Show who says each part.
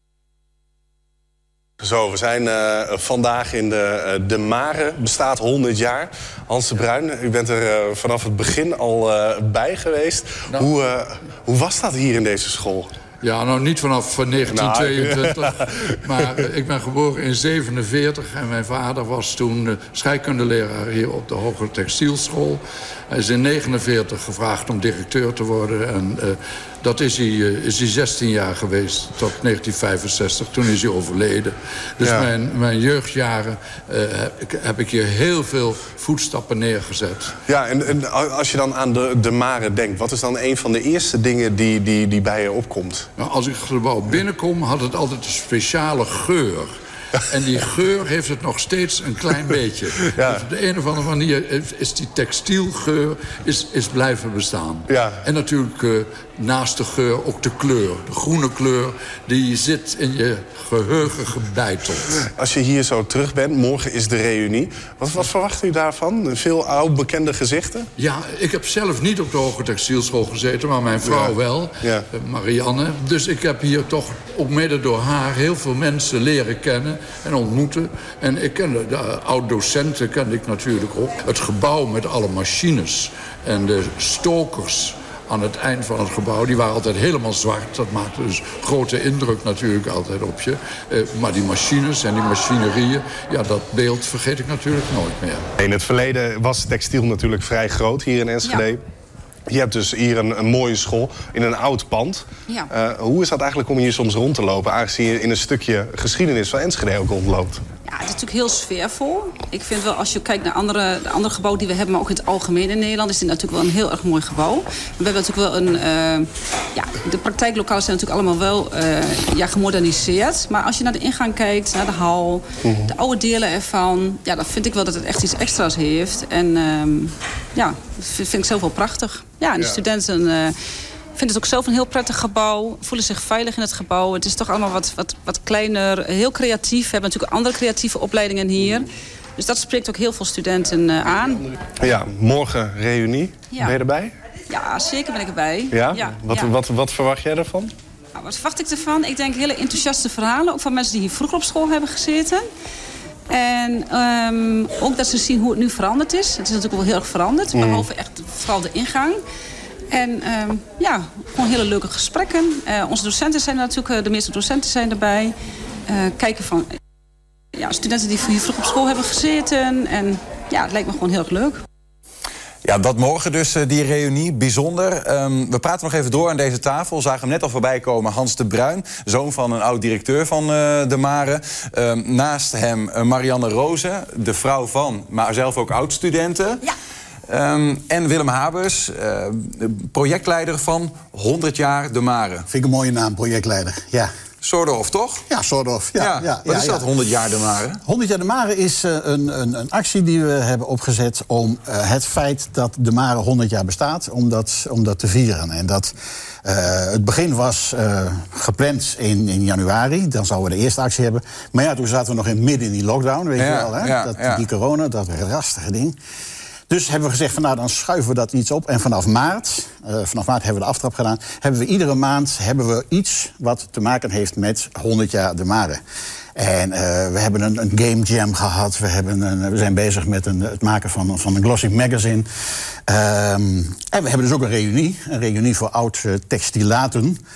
Speaker 1: Zo, we zijn uh, vandaag in de, uh, de Mare, bestaat 100 jaar. Hans de Bruin, u bent er uh, vanaf het begin al bij geweest. Nou. Hoe, hoe was dat hier in deze school?
Speaker 2: Ja, nou niet vanaf 1922. Nou, maar ik ben geboren in 47 en mijn vader was toen scheikundeleraar hier op de Hoge Textielschool. Hij is in 49 gevraagd om directeur te worden. En dat is hij, uh, is hij 16 jaar geweest, tot 1965. Toen is hij overleden. Dus ja. mijn, mijn jeugdjaren uh, heb, heb, ik hier heel veel voetstappen neergezet.
Speaker 1: Ja, en, en, als je dan aan de, de Mare denkt... wat is dan een van de eerste dingen die, die, die bij je opkomt?
Speaker 2: Nou, als ik het gebouw binnenkom, had het altijd een speciale geur... En die geur heeft het nog steeds een klein beetje. Ja. Dus op de een of andere manier is die textielgeur is, is blijven bestaan.
Speaker 1: Ja.
Speaker 2: En natuurlijk uh, naast de geur ook de kleur. De groene kleur, die zit in je geheugen gebeiteld.
Speaker 1: Als je hier zo terug bent, morgen is de reunie. Wat, wat verwacht u daarvan? Veel oud bekende gezichten?
Speaker 2: Ja, ik heb zelf niet op de Hoge Textielschool gezeten... maar mijn vrouw ja. wel,
Speaker 1: ja.
Speaker 2: Marianne. Dus ik heb hier toch ook mede door haar heel veel mensen leren kennen en ontmoeten. En ik kende de oud-docenten kende ik natuurlijk ook. Het gebouw met alle machines en de stokers aan het eind van het gebouw. Die waren altijd helemaal zwart. Dat maakte dus grote indruk natuurlijk altijd op je. Uh, maar die machines en die machinerieën... ja, dat beeld vergeet ik natuurlijk nooit meer.
Speaker 1: In het verleden was textiel natuurlijk vrij groot hier in Enschede. Ja. Je hebt dus hier een, een, mooie school in een oud pand.
Speaker 3: Ja.
Speaker 1: Uh, hoe is dat eigenlijk om hier soms rond te lopen... aangezien je in een stukje geschiedenis van Enschede ook rondloopt?
Speaker 3: Ja, het is natuurlijk heel sfeervol. Ik vind wel, als je kijkt naar andere, de andere gebouwen die we hebben... maar ook in het algemeen in Nederland... is dit natuurlijk wel een heel erg mooi gebouw. We hebben natuurlijk wel een... Uh, ja, de praktijklokalen zijn natuurlijk allemaal wel uh, ja, gemoderniseerd. Maar als je naar de ingang kijkt, naar de hal... Mm -hmm. de oude delen ervan... ja, dan vind ik wel dat het echt iets extra's heeft. En um, ja, dat vind ik zelf wel prachtig. Ja, en de ja. studenten... Uh, vinden het ook zelf een heel prettig gebouw. Voelen zich veilig in het gebouw. Het is toch allemaal wat, wat, wat kleiner. Heel creatief. We hebben natuurlijk andere creatieve opleidingen hier. Dus dat spreekt ook heel veel studenten uh, aan.
Speaker 1: Ja, morgen reunie.
Speaker 3: Ja.
Speaker 1: Ben je erbij?
Speaker 3: Ja, zeker ben ik erbij.
Speaker 1: Ja?
Speaker 3: ja
Speaker 1: wat. Wat, wat verwacht jij ervan?
Speaker 3: Nou, wat verwacht ik ervan? Ik denk hele enthousiaste verhalen. Ook van mensen die hier vroeger op school hebben gezeten. En um, ook dat ze zien hoe het nu veranderd is. Het is natuurlijk wel heel erg veranderd. Mm. Behalve echt vooral de ingang. En um, ja, gewoon hele leuke gesprekken. Uh, onze docenten zijn er natuurlijk, uh, de meeste docenten zijn erbij. Uh, kijken van ja, studenten die hier vroeg op school hebben gezeten. En ja, het lijkt me gewoon heel erg leuk.
Speaker 4: Ja, dat morgen dus, die reunie. Bijzonder. Um, we praten nog even door aan deze tafel. We zagen hem net al voorbij komen. Hans de Bruin, zoon van een oud-directeur van uh, de Mare. Um, naast hem Marianne Rozen, de vrouw van, maar zelf ook oud-studenten.
Speaker 3: Ja.
Speaker 4: Um, en Willem Habers, uh, projectleider van 100 jaar de Mare.
Speaker 5: Vind ik een mooie naam, projectleider. Ja.
Speaker 4: Soordorf, toch?
Speaker 5: Ja, Soordorf. Ja,
Speaker 4: ja,
Speaker 5: ja,
Speaker 4: Wat
Speaker 5: ja,
Speaker 4: is dat, 100 jaar de Mare?
Speaker 5: 100 jaar de Mare is uh, een, een, een, actie die we hebben opgezet... om uh, het feit dat de Mare 100 jaar bestaat, om dat, om dat te vieren. En dat, uh, het begin was gepland in, in januari. Dan zouden we de eerste actie hebben. Maar ja, toen zaten we nog in, midden in die lockdown, weet je wel. Hè? Dat, Die corona, dat rastige ding. Dus hebben we gezegd van nou dan schuiven we dat iets op. En vanaf maart, uh, vanaf maart hebben we de aftrap gedaan. Hebben we iedere maand hebben we iets wat te maken heeft met 100 jaar de Mare. En uh, we hebben een, een, game jam gehad. We, hebben een, we zijn bezig met een, het maken van, van een glossy magazine. Um, en we hebben dus ook een reunie. Een reunie voor oud uh, textilaten.